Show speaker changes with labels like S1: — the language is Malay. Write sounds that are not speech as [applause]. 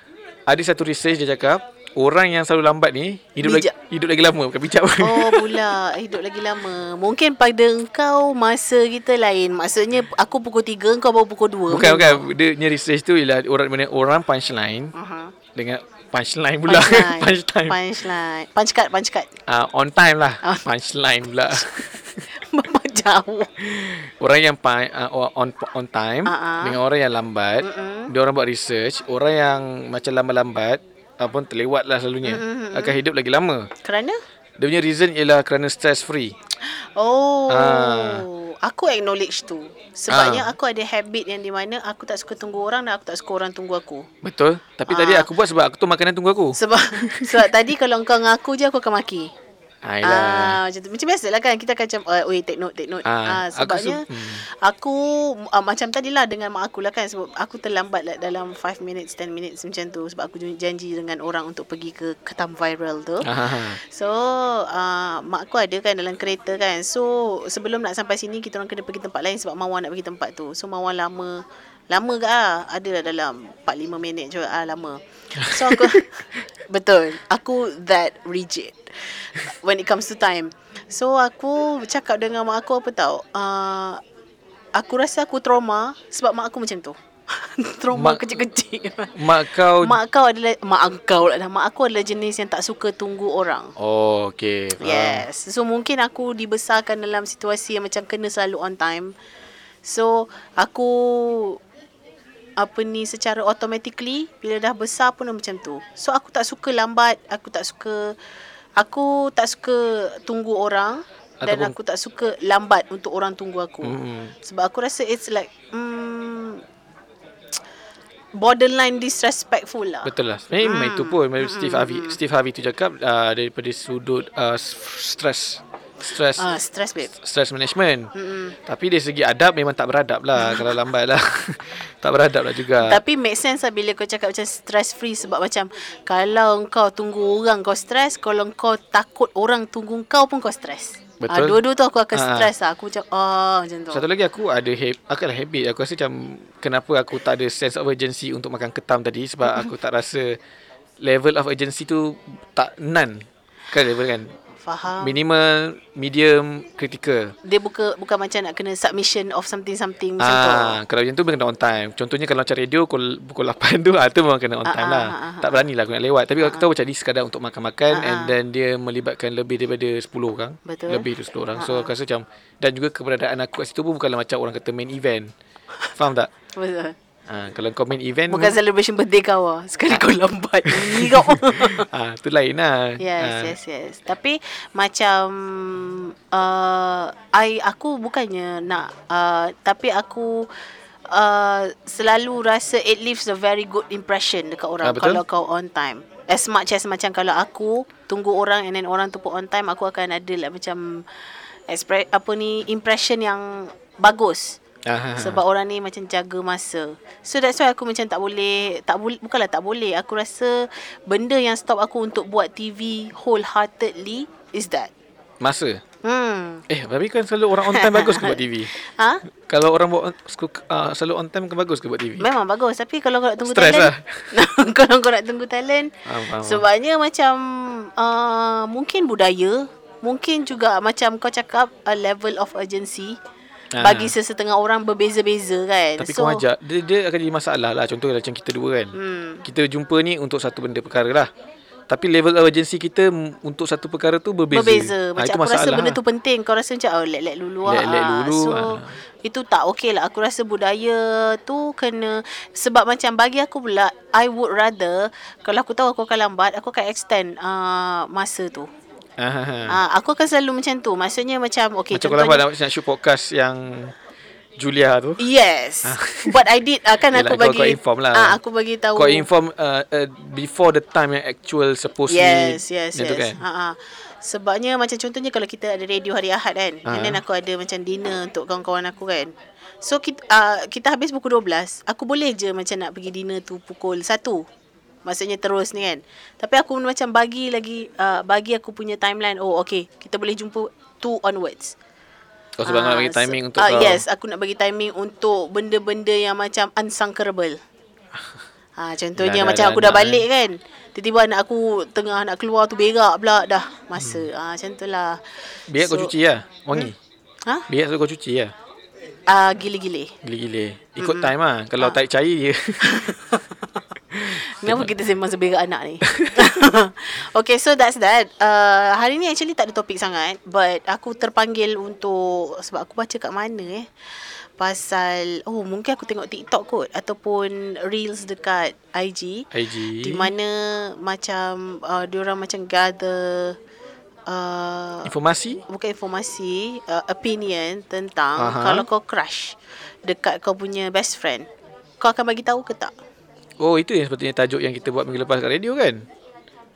S1: ada satu research dia cakap orang yang selalu lambat ni hidup
S2: Bijak.
S1: lagi hidup lagi lama bukan bijak. [laughs]
S2: Oh pula Hidup lagi lama Mungkin pada engkau Masa kita lain Maksudnya Aku pukul 3 Engkau baru pukul 2
S1: Bukan bukan dia punya research tu ialah orang mana orang punchline
S2: uh-huh.
S1: dengan punchline pula [laughs]
S2: Punchline
S1: punch time.
S2: Punchline Punch card Punch card [laughs]
S1: Ah on time lah
S2: Ah.
S1: punchline pula. [laughs]
S2: Memang jauh
S1: orang yang pun- ah, o- on on time
S2: Ah, ah.
S1: dengan orang yang lambat,
S2: Mm-mm.
S1: dia orang buat research, orang yang macam lambat-lambat ataupun terlewat lah selalunya akan hidup lagi lama.
S2: Kerana
S1: Dia punya reason ialah kerana stress free.
S2: Oh
S1: Ah.
S2: Aku acknowledge tu Sebabnya aku ada habit Yang di mana Aku tak suka tunggu orang Dan aku tak suka orang tunggu aku
S1: Betul? Tapi tadi
S2: Ah.
S1: aku buat sebab aku tu makanan tunggu aku.
S2: Sebab [laughs] Sebab tadi kalau engkau ngaku je Aku akan maki
S1: Ayolah.
S2: Ah, macam tu. Macam biasalah kan kita akan macam uh, wait take note take note.
S1: lah. Ah,
S2: Ah,
S1: aku
S2: sebabnya
S1: su- hmm.
S2: aku, uh, macam tadilah dengan mak aku lah kan sebab aku terlambat lah dalam 5 minutes 10 minutes macam tu sebab aku janji dengan orang untuk pergi ke ketam viral tu.
S1: Ah. ah, ah.
S2: So uh, Mak aku ada kan dalam kereta kan So sebelum nak sampai sini Kita orang kena pergi tempat lain Sebab Mawar nak pergi tempat tu So Mawar lama Lama ke ah Adalah dalam 4-5 minit je ah, Lama So aku Betul Aku that rigid When it comes to time So aku Cakap dengan mak aku apa tau uh, Aku rasa aku trauma Sebab mak aku macam tu [laughs] Trauma
S1: Mak- Oh.
S2: kecil-kecil
S1: [laughs] Mak kau
S2: Mak kau adalah Mak kau lah dah. Mak aku adalah jenis yang tak suka tunggu orang
S1: Oh, okay. Faham.
S2: Yes. So mungkin aku dibesarkan dalam situasi yang macam kena selalu on time. So aku apa ni secara automatically bila dah besar pun dah macam tu. So aku tak suka lambat, aku tak suka aku tak suka tunggu orang dan
S1: Ataupun-
S2: aku tak suka lambat untuk orang tunggu aku.
S1: Hmm.
S2: Sebab aku rasa it's like mm, hmm, borderline disrespectful lah.
S1: Betul lah. Sebenarnya hmm. memang itu pun
S2: Ah.
S1: hmm. Steve Harvey Steve Harvey tu cakap uh, daripada sudut uh, stress stress
S2: Ah, stress babe.
S1: stress management. Hmm. Tapi dari segi adab memang tak beradab
S2: [laughs]
S1: lah kalau lambat lah. [laughs] tak beradab lah juga.
S2: Tapi make sense lah bila kau cakap macam stress free sebab macam kalau kau tunggu orang kau stress, kalau kau takut orang tunggu kau pun kau stress. Ah,
S1: Betul.
S2: dua-dua tu aku akan
S1: Ah.
S2: stress lah. Aku macam oh macam tu.
S1: Satu lagi aku ada hab- aku ada habit. Aku rasa macam kenapa aku tak ada sense of urgency untuk makan ketam tadi sebab aku tak rasa level of urgency tu tak none. Kan level kan?
S2: Faham.
S1: Minimal, medium, critical.
S2: dia buka bukan macam nak kena submission of something something macam tu.
S1: Ah, kalau macam tu memang kena on time. Contohnya kalau macam radio pukul, pukul 8 tu [laughs] ah tu memang kena on
S2: Ah,
S1: time
S2: ah,
S1: lah.
S2: ah, ah,
S1: tak berani lah aku nak lewat. Tapi aku tahu macam ni sekadar untuk makan-makan
S2: Ah,
S1: and
S2: ah.
S1: then dia melibatkan lebih daripada 10 orang.
S2: Betul. Ah,
S1: Lebih tu 10 orang. So aku rasa macam dan juga keberadaan aku kat situ pun bukanlah macam orang kata main
S2: [laughs]
S1: event. Faham tak?
S2: Betul.
S1: Ah, kalau kau main event
S2: [laughs] Bukan celebration birthday kau lah. Sekali kau
S1: [laughs]
S2: lambat. Gini kau.
S1: ah, tu lain lah.
S2: Yes,
S1: Ah,
S2: yes, yes. Tapi macam uh, I aku bukannya nak uh, tapi aku uh, selalu rasa it leaves a very good impression dekat orang
S1: Ah, betul.
S2: kalau kau on time. As much as macam kalau aku tunggu orang and then orang tu pun on time, aku akan ada lah macam expre- apa ni impression yang bagus.
S1: Ah,
S2: Sebab orang ni macam jaga masa. So that's why aku macam tak boleh tak boleh bukanlah tak boleh. Aku rasa benda yang stop aku untuk buat TV wholeheartedly is that.
S1: masa.
S2: Hmm.
S1: Eh, tapi kan selalu orang on time bagus ke buat
S2: [laughs]
S1: TV?
S2: Ha?
S1: Kalau orang buat uh, selalu on time ke bagus ke buat TV?
S2: Memang bagus tapi kalau kau nak tunggu
S1: Stress lah.
S2: talent [laughs] kalau kau nak tunggu talent
S1: Faham, faham,
S2: sebabnya macam uh, mungkin budaya, mungkin juga macam kau cakap a level of urgency
S1: Ah.
S2: bagi sesetengah orang berbeza-beza kan.
S1: Tapi so, kau ajak dia, dia akan jadi masalah lah Contoh macam kita dua kan hmm. Kita jumpa ni untuk satu benda perkara lah Tapi level urgency kita m- Untuk satu perkara tu berbeza
S2: berbeza.
S1: Ah, itu
S2: Macam aku rasa
S1: masalah
S2: benda
S1: lah.
S2: tu penting. Kau rasa macam oh, let-let dulu lah.
S1: Let-let
S2: Ah,
S1: dulu,
S2: So,
S1: ah.
S2: itu tak okey lah. Aku rasa budaya tu kena sebab macam bagi aku pula I would rather kalau aku tahu aku akan lambat, aku akan extend uh, masa tu.
S1: ah, ah, ah.
S2: Ah, aku akan selalu macam tu. Maksudnya macam okey
S1: Macam kalau nampak nak, nak shoot podcast yang Julia tu
S2: Yes. But I did uh, kan
S1: Ah. Yelah,
S2: aku
S1: kau-
S2: bagi
S1: kau inform lah.
S2: Ah, aku bagi tahu.
S1: Kau inform uh, uh, Before the time yang actual Supposedly
S2: Yes, yes,
S1: macam
S2: yes.
S1: tu kan?
S2: Ha, ha. Sebabnya macam contohnya kalau kita ada radio hari Ahad kan. Ha. And
S1: Ha.
S2: then aku ada macam dinner untuk kawan-kawan aku kan. So kita, uh, kita habis pukul 12. Aku boleh je macam nak pergi dinner tu pukul 1. Maksudnya terus ni kan. Tapi aku macam bagi lagi uh, bagi aku punya timeline. Oh okay, kita boleh jumpa 2 onwards.
S1: Kau sebab kau
S2: Ah,
S1: nak bagi timing
S2: se-
S1: untuk
S2: ah,
S1: kau
S2: Yes, aku nak bagi timing untuk benda-benda yang macam unsankerable.
S1: [laughs]
S2: Ha,
S1: Dah,
S2: contohnya
S1: dah,
S2: macam
S1: dah, eh.
S2: aku dah
S1: dah,
S2: balik kan. Tiba-tiba anak aku tengah nak keluar tu berak pula dah masa. Ha, macam tu lah.
S1: Hmm. Biar kau cuci lah Wangi
S2: Ha?
S1: Biar tu kau cuci lah
S2: Ah, gila-gila.
S1: Gila-gila Ikut
S2: Hmm.
S1: time lah Kalau
S2: Ah.
S1: tarik
S2: [laughs]
S1: cair je
S2: Kenapa kita sembang seberak anak ni? [laughs] okay, so that's that. Uh, hari ni actually tak ada topik sangat. But aku terpanggil untuk... Sebab aku baca kat mana eh. Pasal... Oh, mungkin aku tengok TikTok kot. Ataupun Reels dekat IG.
S1: IG
S2: Di mana macam... Uh, diorang macam gather... Uh,
S1: Informasi
S2: bukan informasi uh, opinion tentang
S1: Aha.
S2: kalau kau crush dekat kau punya best friend kau akan bagi tahu ke tak
S1: Oh itu yang sepatutnya tajuk yang kita buat minggu lepas kat radio kan?